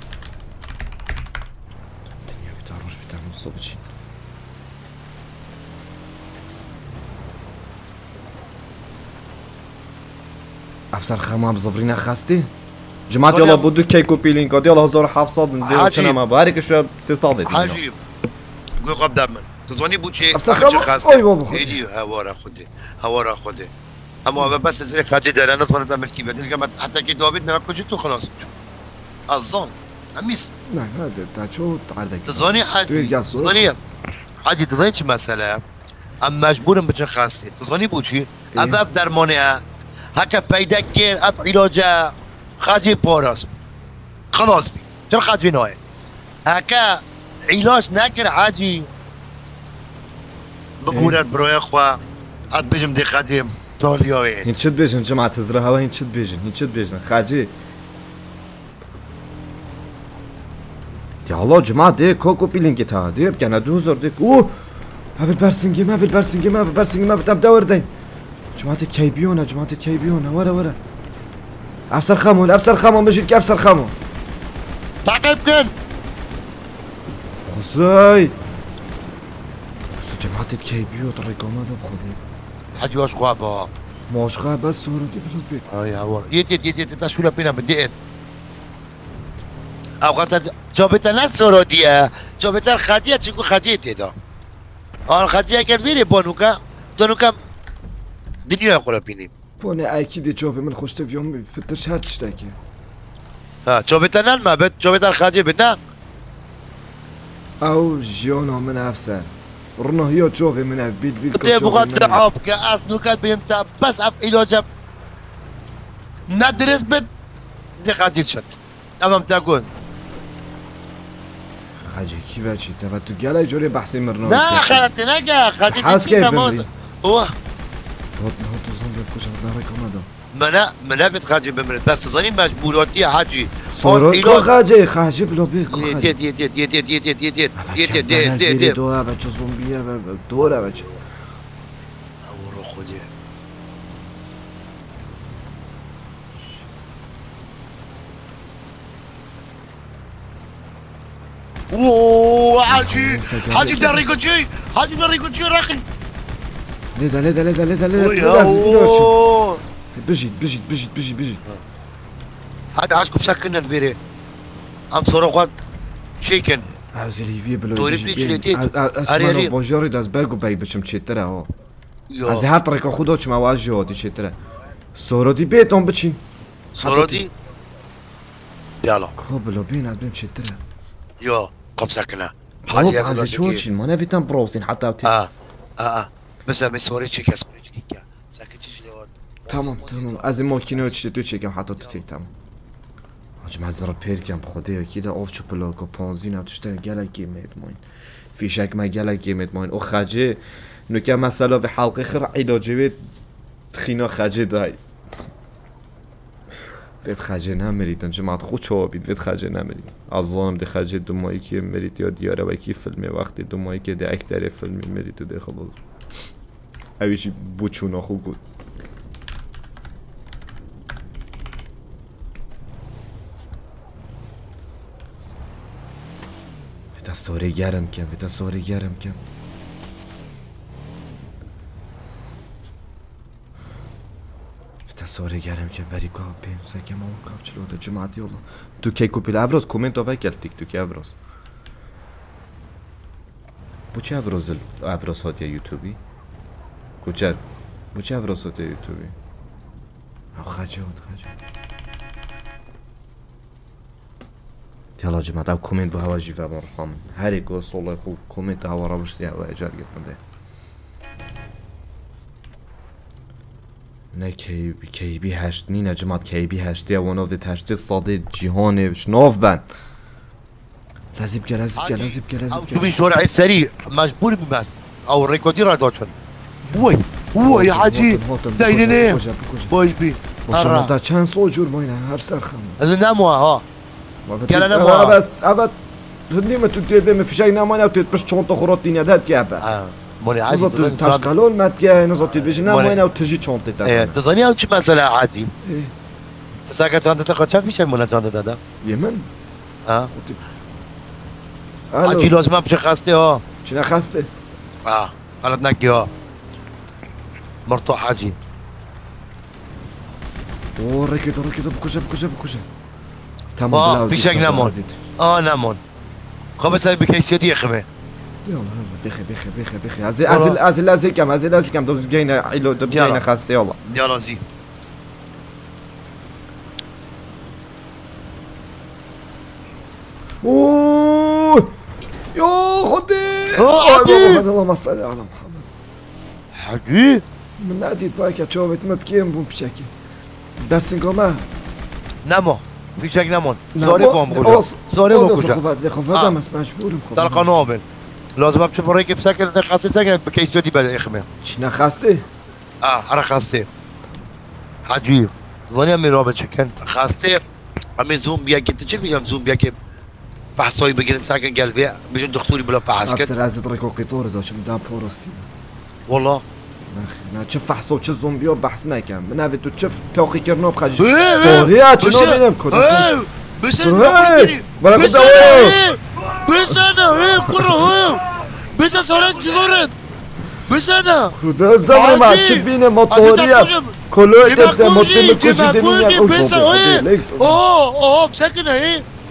دنیا بیتر روش بیتر مصاب چی؟ افسر خمو هم زفرین خسته جماعت خودم- یالا بودو کیک و پیلینکات یالا 1700 دیو حاجی. چنم ها باری که شو 300 دیو حاجی گوی قب در من. تظنی بود چه چه خمو- خسته. آی بابا خودی. ایدی هوا را خوده. هوا را خوده. اما بس زیر خدی داره نتونه تعمل کی بدین که حتی که داوید نه کجا تو خلاص شو اظن امیس نه نه ده تا چو تعالك تظنی توی حاجی. تظنی حاجی تظنی چه مسئله؟ ام مجبورم بچن خسته. تظنی بود چی؟ اضاف درمانه. هکا پیدا کرد اف علاجه خاجی پاراس خلاص بی. چرا خاجی نوه هکا علاج نکر حاجی. بگورن بروی خوا. اد بجم دی خاجی تالیاوی هین چت بیجن جماعت هزره هوا؟ هین چت بیجن هین چت بیجن خاجی. دی الله جماعت دی کوکو پیلینکی تا. دی بکنه دو هزار دی. اوه اول برسنگی ما اول برسنگی ما اول برسنگی ما بدم دور کی بیونه جماعت کی بیونه ورا ورا أفسر خامو أفسر خامو باش لك أفسر خامو تعقيب تعقيبكن خصاي خصا جماعة تكيبيو طريقو ما ذا بخذي؟ حد واش غابة ماش غابة الصورة دي بلوبي آه يا ور يت يت يت يت شو لبينا بديت أو قطع جابتا نه سورا دیه جابتا خدیه چیکو خدیه تیدا آن خدیه كان بیری بونوكا. دانوکا دنيا قرار بيني. بونه اکید جوه من خوشته ویام پتر شرط چتاکی ها جابتا نه ما بد جابتا خدیه بد او جیانا من افسر. رنا هیا جوه من ده بخواد تعاب که از نوکت بیم تا بس اف علاجم. ندرس بد ده خدیه شد. کی بچی تا تو گله جوری بحثی مرنا نه خدیه نگه خدیه حس تیکی كيف تماز بمري؟ هو ملا ملابت خاجي بمرت بس صغيرين باش بولوتي حاجي صورت كو خاجي خاجي بلو بيت كو خاجي يت يت يت يت يت يت يت يت يت يت يت يت يت دوا بچو زومبيا دورا بچو أو رو خودي اوه حاجي حاجي دري كوتشي حاجي دري كوتشي راقي Leda, leda, leda, leda, leda, teraz widocznie. Běžit, běžit, běžit, běžit, هذا عاشكو مسكن الفيري ام سوروغات شيكن هذا اللي في بلو توريد بيج بونجوري داز برغو باي بچم چترا هو. از هر طريق خودوچ ما واجو دي چترا سورودي بيتون بچين سورودي يلا قبلو بين عاد بيم چترا يو قب حاجة يا بلو شوشين ما نفيتن بروسين حتى آه آه. آه. سوري تشيك يا سوري تشيك ساكن شلون تمام تمام. از این ماکینه چی تو چکم؟ حتی تو تی تمام. حاج مزرا پیرکم بخوده یا کیده آف چو پلاکا پانزین او تشتا گله گیمید ماین. فیشک ما گیمید ماین. او خجه نوکه مسئله و حلقه خر علاجه بید خینا خجه دای. بید خجه نمیرید جماعت خود چوا بید خجه نمیرید از ظانم ده خجه دو مایی که مرید یا دیاره و کی فیلمی وقتی دو مایی که ده اکتره فیلمی مرید و ده خلاص اویشی بوچونا خوب بود. Vita sore گرم کم vita sore گرم کم. vita sore گرم کم بری کابیم سکم اون کاب چلو ده جماعتی الله تو کی کوپیل؟ افراز کومنت کل تیک توک افراز بوچه افروز افروز هات یا یوتیوبی؟ کوچر بوچه افروز هات یا یوتیوبی او خجاد خجاد يلا جماعة او كومنت بهوا جيفا مرحم هاري قوس والله خو كومنت هوا رابش يا اجار قد مده نه کی بی هشت نینه جماعت کی بی هشتی و نوف هشتی صادی جیهانه شناف بن. لازم که لازم که لازم که لازم او که شوفي شوارع سريع مجبور بمات او ريكودي را دوتشن وي يا حاجي داينيني باي بي باشه آره. مدت چند سال جور ماینه هر سر خم هذا ناموا ها گل أنا انا ما- بس اول هدني تو تي بي مفيش اي نامانه وتت بس چونتا خورات دينيا دهت كابه آه. موني عادي نزات تظن- تشقلون ما تيا نزات تبيش نامانه موني. وتجي چونتا إيه، تا تظني او شي مسألة عادي إيه. تساكت انت تاخذ كم في شيء من جاند هذا يمن ها الو حاجي لازم ابشي خاستي ها شنو خاسته اه خلت نقي ها مرتو حاجي. اوه ركض ركض بكوشه بكوشه بكوشه تمام آه، بلاو في سنة نامون. آه نامون خمس هاي بكيس يدي خمي. يلا هلا بخي بخي بخي بخي ازل ازل ازل ازل كم ازل ازل كم. دوز جينا عيلو دب يلا. جينا خاسته يلا. يلا زي أوه. يا خدي. أوه، خدي. اللهم صل على محمد. حاجي. من ناديت بايك شوفت متكيم بوم بشكل درسين كما نامو في شك نامون سوري بوم بقول سوري بوم بوم خفات خفات آه. ما اسمعش بقول طلقة نوبل لازم ابشي بريك بسكن انت خاصي سكن بكيس يدي بدا يخمي شنا خاسته اه انا خاصتي عجيب ظني امي روبن شكن خاصتي امي زوم بيا كنت تشوف يوم زوم بيا كيف فحصوي بقين ساكن قلبي بيجون دكتوري بلا فحص كده افسر عايز تريكو قطور دوش مدام بورس كده والله اخي نا تشوف فحصو تشوف زومبيو بحثنا كام من هذا تشوف توقي كرنو بخج إيه، طوريا بس شنو بينام كده إيه، بس إيه، انا ولا بس كنت انا أقول. إيه، بس انا ايه كره إيه، بس صورت صورت بس انا خدا زمر ما عادي. تشبينه موتوريا عزيز كله يبقى تبدا كوجي موتي يبقى مكوشي دنيا كوجي بس ايه ليكس اوه ايه